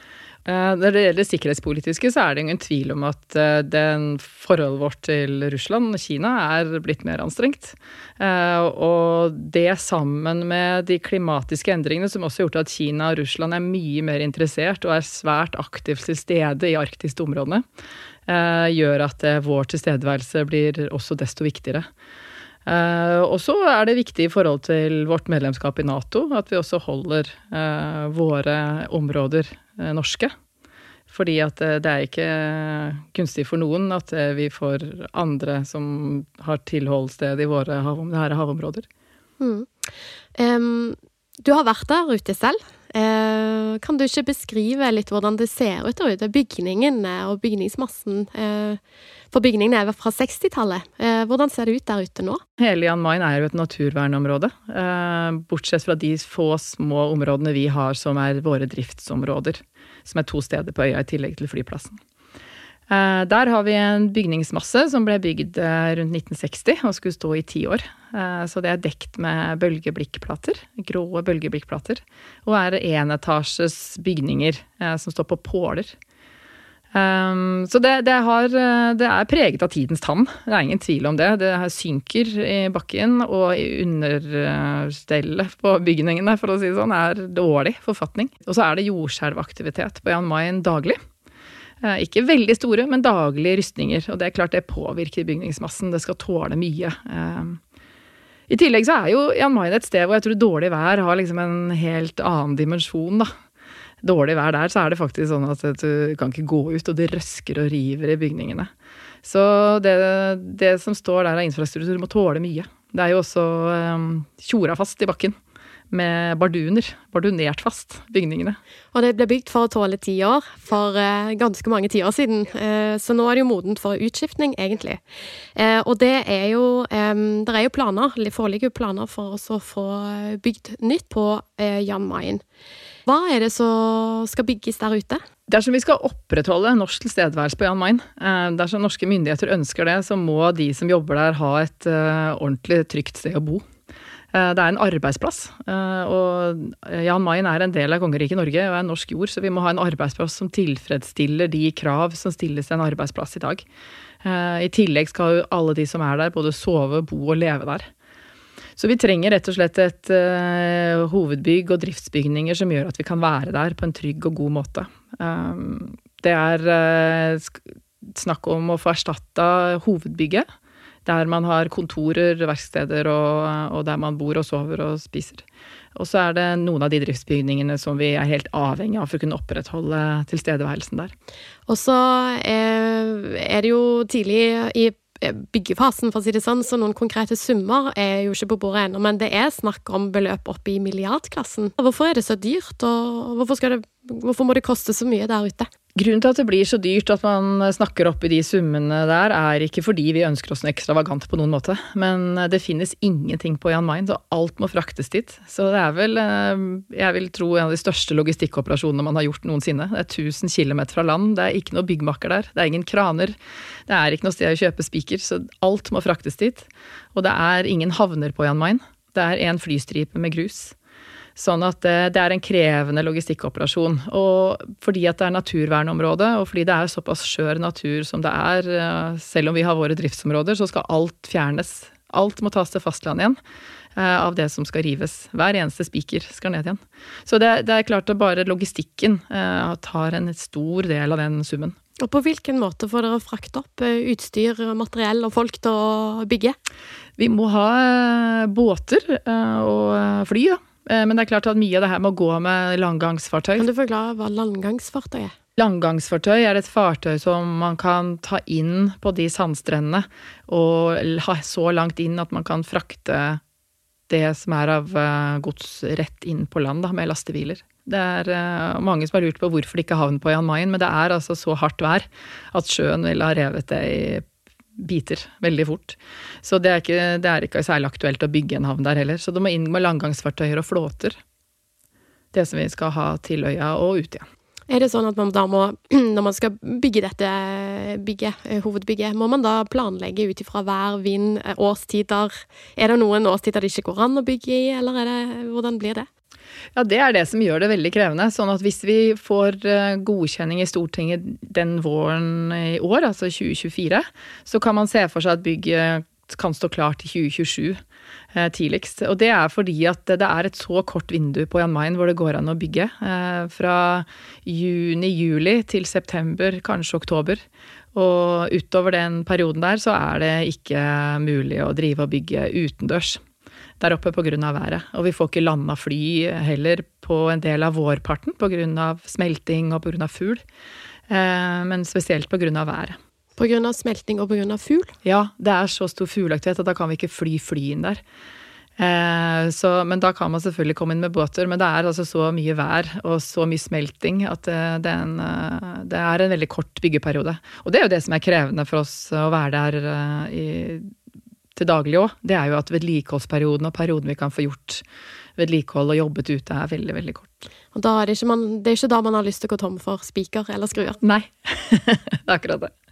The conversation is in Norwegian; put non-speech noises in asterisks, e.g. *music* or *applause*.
Eh, når det gjelder det sikkerhetspolitiske, så er det ingen tvil om at eh, den forholdet vårt til Russland og Kina er blitt mer anstrengt. Eh, og det sammen med de klimatiske endringene som også har gjort at Kina og Russland er mye mer interessert og er svært aktivt til stede i arktiske områdene, gjør at vår tilstedeværelse blir også desto viktigere. Og så er det viktig i forhold til vårt medlemskap i Nato at vi også holder våre områder Eh, norske. Fordi at eh, det er ikke kunstig for noen at eh, vi får andre som har tilholdssted i våre hav, havområder. Mm. Um, du har vært der ute selv. Uh, kan du ikke beskrive litt hvordan det ser ut der ute? Bygningene og bygningsmassen. Eh, for bygningene er fra 60-tallet. Eh, hvordan ser det ut der ute nå? Hele Jan Mayen er jo et naturvernområde. bortsett fra de få små områdene vi har som er våre driftsområder som er to steder på øya i tillegg til flyplassen. Eh, der har vi en bygningsmasse som ble bygd eh, rundt 1960 og skulle stå i ti år. Eh, så det er dekt med bølgeblikkplater, grå bølgeblikkplater, og er enetasjes bygninger som står på påler. Så det, det, har, det, er preget av tidens tann, det er ingen tvil om det. Det synker i bakken, og understellet på bygningene, for å si det sånn, er dårlig forfatning. Og så er det jordskjelvaktivitet på Jan Mayen daglig. Eh, ikke veldig store, men daglige rystninger. Og det er klart det påvirker bygningsmassen. Det skal tåle mye. Eh, I tillegg så er jo Jan Mayen et sted hvor jeg tror dårlig vær har liksom en helt annen dimensjon, da. Dårlig vær der, så er det faktisk sånn at du kan ikke gå ut, og det røsker og river i bygningene. Så det, det som står der av infrastruktur, må tåle mye. Det er jo også um, tjora fast i bakken med barduner. Bardunert fast, bygningene. Og det ble bygd for å tåle ti år, for uh, ganske mange tiår siden. Uh, så nå er det jo modent for utskiftning, egentlig. Uh, og det er jo Det er jo planer, det foreligger jo planer for oss å få bygd nytt på Jan Mayen. Hva er det som skal bygges der ute? Dersom vi skal opprettholde norsk tilstedeværelse på Jan Mayen, dersom norske myndigheter ønsker det, så må de som jobber der ha et ordentlig trygt sted å bo. Eh, det er en arbeidsplass. Eh, og Jan Mayen er en del av kongeriket Norge og er norsk jord, så vi må ha en arbeidsplass som tilfredsstiller de krav som stilles til en arbeidsplass i dag. Eh, I tillegg skal jo alle de som er der, både sove, bo og leve der. Så vi trenger rett og slett et uh, hovedbygg og driftsbygninger som gjør at vi kan være der på en trygg og god måte. Um, det er uh, snakk om å få erstatta hovedbygget der man har kontorer, verksteder og, og, der man bor og sover og spiser. Og så er det noen av de driftsbygningene som vi er helt avhengig av for å kunne opprettholde tilstedeværelsen der. Og så er det jo tidlig i byggefasen, for å si det sånn, så noen konkrete summer er jo ikke på bordet ennå, men det er snakk om beløp oppe i milliardklassen. Hvorfor er det så dyrt, og hvorfor, det, hvorfor må det koste så mye der ute? Grunnen til at det blir så dyrt at man snakker opp i de summene der, er ikke fordi vi ønsker oss noe ekstravagant på noen måte, men det finnes ingenting på Jan Mayen, så alt må fraktes dit. Så det er vel, eh, jeg vil tro, en av de største logistikkoperasjonene man har gjort noensinne. Det er 1000 km fra land, det er ikke noe byggmakker der, det er ingen kraner, det er ikke noe sted å kjøpe spiker, så alt må fraktes dit. Og det er ingen havner på Jan Mayen. Det er én flystripe med grus. Sånn at det, det er en krevende logistikkoperasjon. Og fordi at det er naturvernområde, og fordi det er såpass skjør natur som det er, eh, selv om vi har våre driftsområder, så skal alt fjernes. Alt må tas til fastland igjen eh, av det som skal rives. Hver eneste spiker skal ned igjen. Så det, det er klart at bare logistikken eh, tar en stor del av den summen. Og på hvilken måte får dere frakt opp utstyr, materiell og folk til å bygge? Vi må ha båter og fly, da. Eh, men det er klart at mye av det her må gå med langgangsfartøy. Kan du forklare hva langgangsfartøy er? Langgangsfartøy er et fartøy som man kan ta inn på de sandstrendene, og ha så langt inn at man kan frakte det som er av eh, gods rett inn på land da, med lastebiler. Det er uh, mange som har lurt på hvorfor det ikke havner på Jan Mayen, men det er altså så hardt vær at sjøen ville ha revet det i biter veldig fort. Så det er, ikke, det er ikke særlig aktuelt å bygge en havn der heller. Så det må inn med langgangsfartøyer og flåter. Det som vi skal ha til øya og ut igjen. Er det sånn at man da må, *clears throat* når man skal bygge dette bygget, eh, hovedbygget, må man da planlegge ut ifra vær, vind, eh, årstider? Er det noen årstider det ikke går an å bygge i, eller det, hvordan blir det? Ja, det er det som gjør det veldig krevende. Sånn at hvis vi får eh, godkjenning i Stortinget den våren i år, altså 2024, så kan man se for seg at bygget kan stå klart i 2027 eh, tidligst. Og det er fordi at det er et så kort vindu på Jan Mayen hvor det går an å bygge. Eh, fra juni-juli til september, kanskje oktober. Og utover den perioden der så er det ikke mulig å drive og bygge utendørs der oppe pga. været. Og vi får ikke landa fly heller på en del av vårparten pga. smelting og pga. fugl. Eh, men spesielt pga. været. Pga. smelting og pga. fugl? Ja, det er så stor fugleaktivitet at da kan vi ikke fly fly inn der. Eh, så, men da kan man selvfølgelig komme inn med båter. Men det er altså så mye vær og så mye smelting at det, det, er en, eh, det, er en, veldig kort byggeperiode. Og det er jo det som er krevende for oss å være der i til daglig òg, det er jo at vedlikeholdsperioden og perioden vi kan få gjort vedlikehold og jobbet ute, er veldig, veldig kort. Og da er det, ikke man, det er ikke da man har lyst til å gå tom for spiker eller skruer? Nei, *laughs* det er akkurat det.